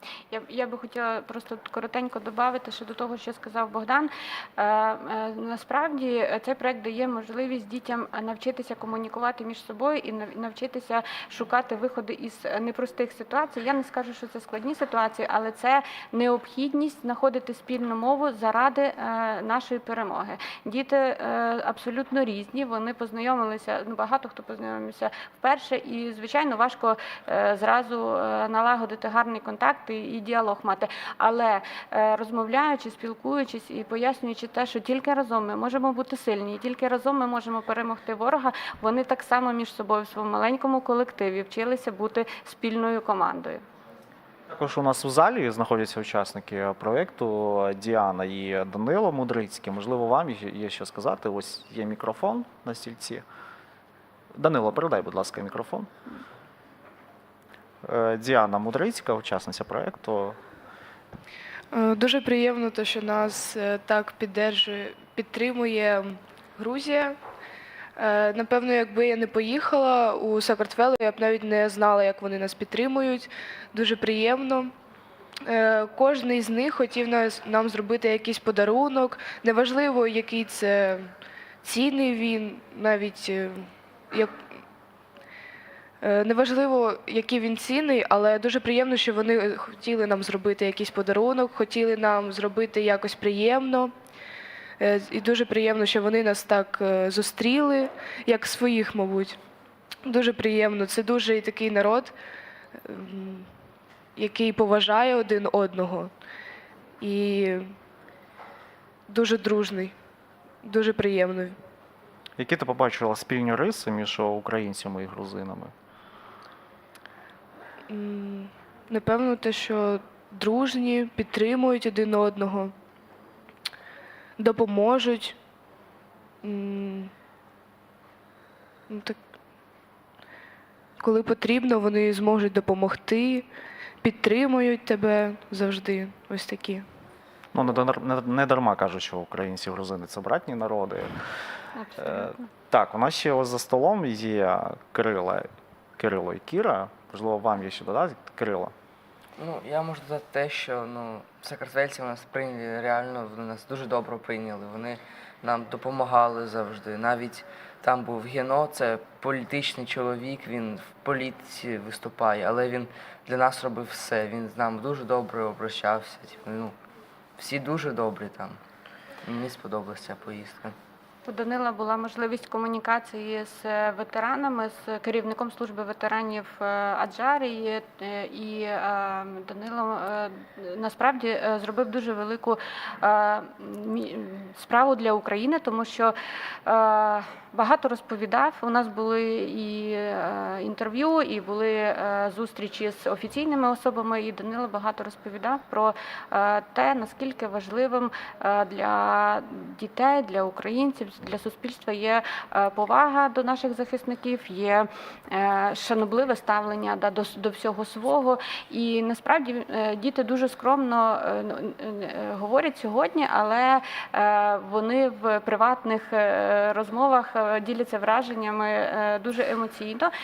Я, я би хотіла просто коротенько додати ще до того, що сказав Богдан. Е, е, насправді е, цей проект дає можливість дітям навчитися комунікувати між собою і навчитися шукати виходи із непростих ситуацій. Я не скажу, що це складні ситуації, але це необхідність знаходити спільну мову заради нашої перемоги. Діти абсолютно різні. Вони познайомилися. Ну багато хто познайомився вперше, і звичайно важко зразу налагодити гарний контакт і, і діалог мати. Але е, розмовляючи, спілкуючись і пояснюючи те, що тільки разом ми можемо бути сильні, і тільки разом ми можемо перемогти ворога. Вони так само між собою в своєму маленькому колективі вчилися бути спільною командою. Також у нас у залі знаходяться учасники проєкту Діана і Данило Мудрицький. Можливо, вам є- що сказати. Ось є мікрофон на стільці. Данило, передай, будь ласка, мікрофон. Е, Діана Мудрицька, учасниця проєкту. Е, Дуже приємно, те, що нас е, так підтримує Грузія. Напевно, якби я не поїхала у Сакартвело, я б навіть не знала, як вони нас підтримують. Дуже приємно. Кожний з них хотів нам зробити якийсь подарунок. Неважливо, який це цінний він, навіть як, Неважливо, який він цінний, але дуже приємно, що вони хотіли нам зробити якийсь подарунок, хотіли нам зробити якось приємно. Е, І дуже приємно, що вони нас так е, зустріли, як своїх, мабуть. Дуже приємно. Це дуже такий народ, ем, який поважає один одного і дуже дружний. Дуже приємно. Які ти побачила спільні риси між українцями і грузинами? Напевно, те, що дружні, підтримують один одного, допоможуть. Ну, так, коли потрібно, вони зможуть допомогти, підтримують тебе завжди. Ось такі. Ну, не дар- не- не дарма кажуть, що українці і грузини це братні народи. Е, Абсолютно. Так, у нас ще ось за столом є Кирила, Кирило і Кіра. Можливо, вам є що додати, Кирило. Ну, я можу додати те, що ну, сакартвельці нас прийняли реально, вони нас дуже добре прийняли. Вони нам допомагали завжди. Навіть там був Гено, це політичний чоловік, він в політиці виступає, але він для нас робив все. Він з нами дуже добре обращався. Типу, ну, всі дуже добрі там. Мені сподобалася ця поїздка. У Данила була можливість комунікації з е, ветеранами, з керівником служби ветеранів е, Аджарії, е, і Данило насправді зробив дуже велику справу для України, тому що багато розповідав. У нас були і інтерв'ю, і були зустрічі з офіційними особами. І Данило багато розповідав про те, наскільки важливим для дітей, для українців, для суспільства є е, повага до наших захисників, є е, шанобливе ставлення да, до, до всього свого. І насправді е, діти дуже скромно говорять сьогодні, але вони в приватних розмовах діляться враженнями дуже емоційно